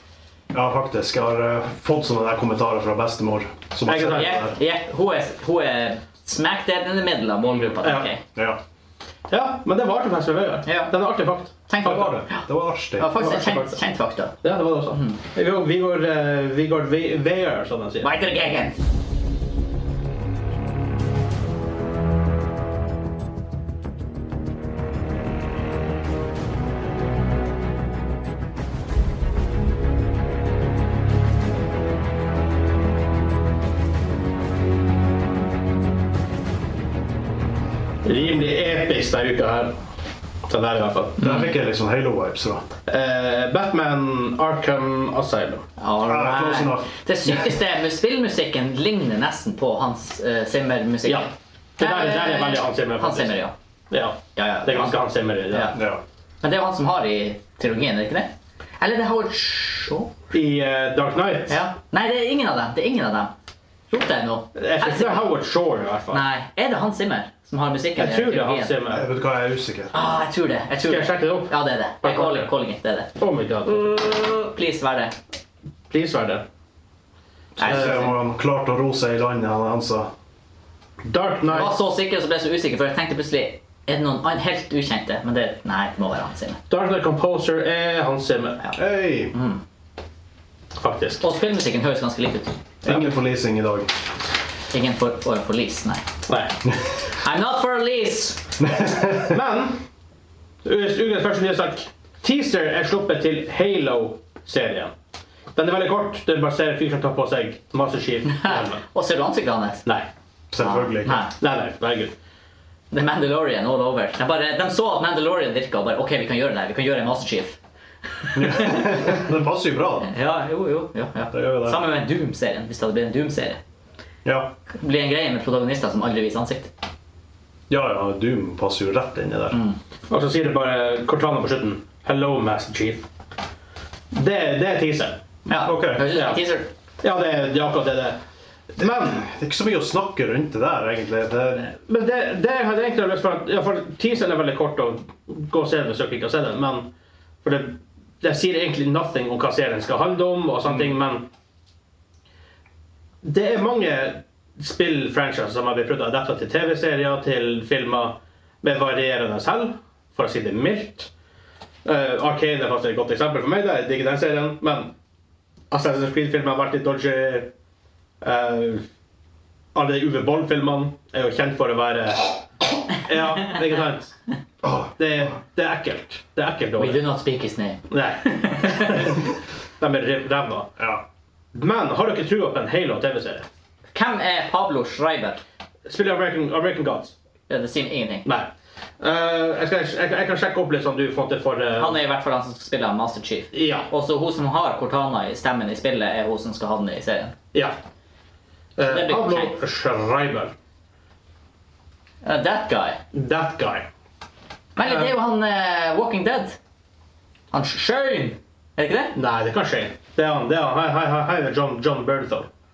Ja, faktisk. Jeg har eh, fått sånne der kommentarer fra bestemor. Som har Jeg sett kan det Jeg, der. jeg, hun, er, hun er smack dead in the middle av målgruppa. tenker jeg. Ja. Ja, men det var artifakt fra Vegard. Ja. Det er en artifakt. Tenk Det på var det. Det var artig. Det var faktisk et kjent, kjent fakta. Ja, det var det også. Mhm. Vi går, vi går, eh, vi går ve- veier, som de sier. Michael Gagan. Rimelig episk denne uka her. Den der i hvert fall. Der fikk jeg litt sånn halo-vibes fra. Eh, Batman Arkham Asylum. All Ja, close right. enough. Det sykeste er mus- spillmusikken ligner nesten på Hans eh, Zimmer-musikk. Ja. Det der, det der er veldig Hans Zimmer. Hans faktisk. Zimmer, ja. Ja. Ja, ja. Det er ganske Hans Zimmer. i det. Ja. Ja. Men det er jo han som har i trilogien, er det ikke det? Eller det er Howard Shaw? I eh, Dark Knight Ja. Nei, det er ingen av dem. Det er ingen av dem. Rop deg nå. Jeg tror ikke det er Howard Shore, i hvert fall. Nei, er det Hans Zimmer som har musikken Jeg tror det er Hans trilogien? Zimmer. Jeg vet hva, jeg er usikker. Ah, jeg tror det. Jeg tror Skal jeg sjekke det opp? Ja, det er det. Jeg calling, calling it, det er det. Oh my god. Please, vær det. Please, vær det. Nei, Jeg ser det om han klarte å ro seg i land, han, han sa. Dark var Knight, så sikker, så ble jeg så usikker, for jeg tenkte plutselig er det noen an- helt ukjente? Men det, nei, det må være Hans Zimmer. Mm. Dark Knight Composer er Hans Zimmer. Ja. Hei! faktisk. Og spillmusikken høres ganske lik ut. Ingen forlising i dag. Ingen for, for, for lease, nei. Nei. I'm not for lease! Men ukens første nye sak. Teaser er sluppet til Halo-serien. Den er veldig kort. Den baserer fyr som tar på seg Master Chief. Nei. Og ser du ansiktet hans? Nei, Selvfølgelig ikke. Nei. nei, herregud. The Mandalorian all over. De, bare, de så at Mandalorian virka og bare OK, vi kan gjøre det her. Vi kan gjøre en Master Chief. Den passer jo bra, da. Ja, jo, jo. Ja, ja. Da gjør vi det. Sammen med Doom-serien, hvis det hadde blitt en Doom-serie. Ja. Det blir en greie med protagonister som aldri viser ansikt. ja, ja, Doom passer jo rett inni der. Og så sier det bare Cortana på slutten. Hello, Master Chief. Det, det er teaser. Ja, Ok, Høres ut som ja. en teaser. Ja, det er det er akkurat det det er. Men Det er ikke så mye å snakke rundt det der, egentlig. Det, Men det, det jeg hadde egentlig lyst til ja, for Teaseren er veldig kort, og gå og se den hvis dere ikke har sett den. Men, for det, det sier egentlig nothing om hva serien skal handle om, og sånne ting, men det er mange spill-franchises som har blitt prøvd å adapte til TV-serier, til filmer med varierende hell, for å si det mildt. Uh, Arcane er faktisk et godt eksempel for meg. der, Jeg digger den serien. Men Assassin's Creed-filmer har vært litt dodgy. Eh, alle de Uwe Boll-filmene er jo kjent for å være Ja, ikke sant? Det, det er ekkelt. Det er ekkelt We dårlig. do not speak his name. Nei. De er rev- ræva. ja. Men har dere trua på en Halo TV-serie? Hvem er Pablo Schreiber? Spiller American, American Gods? Ja, det sier ingenting. Nei. Eh, jeg, skal, jeg, jeg kan sjekke opp litt sånn du fant det for eh, Han er i hvert fall han som skal spille han Master Chief. Ja. Også hun som har Cortana i stemmen i spillet, er hun som skal havne i serien. ja. Eh, det blir Pablo kjekt. Schreiber. Uh, that guy. That guy. Men det er jo han eh, Walking Dead. Han Sh- Shane! Er det ikke det? Nei, det kan skje. Det er han. det er han. Hei, hei, hei, hei, det er John, John Bernthal.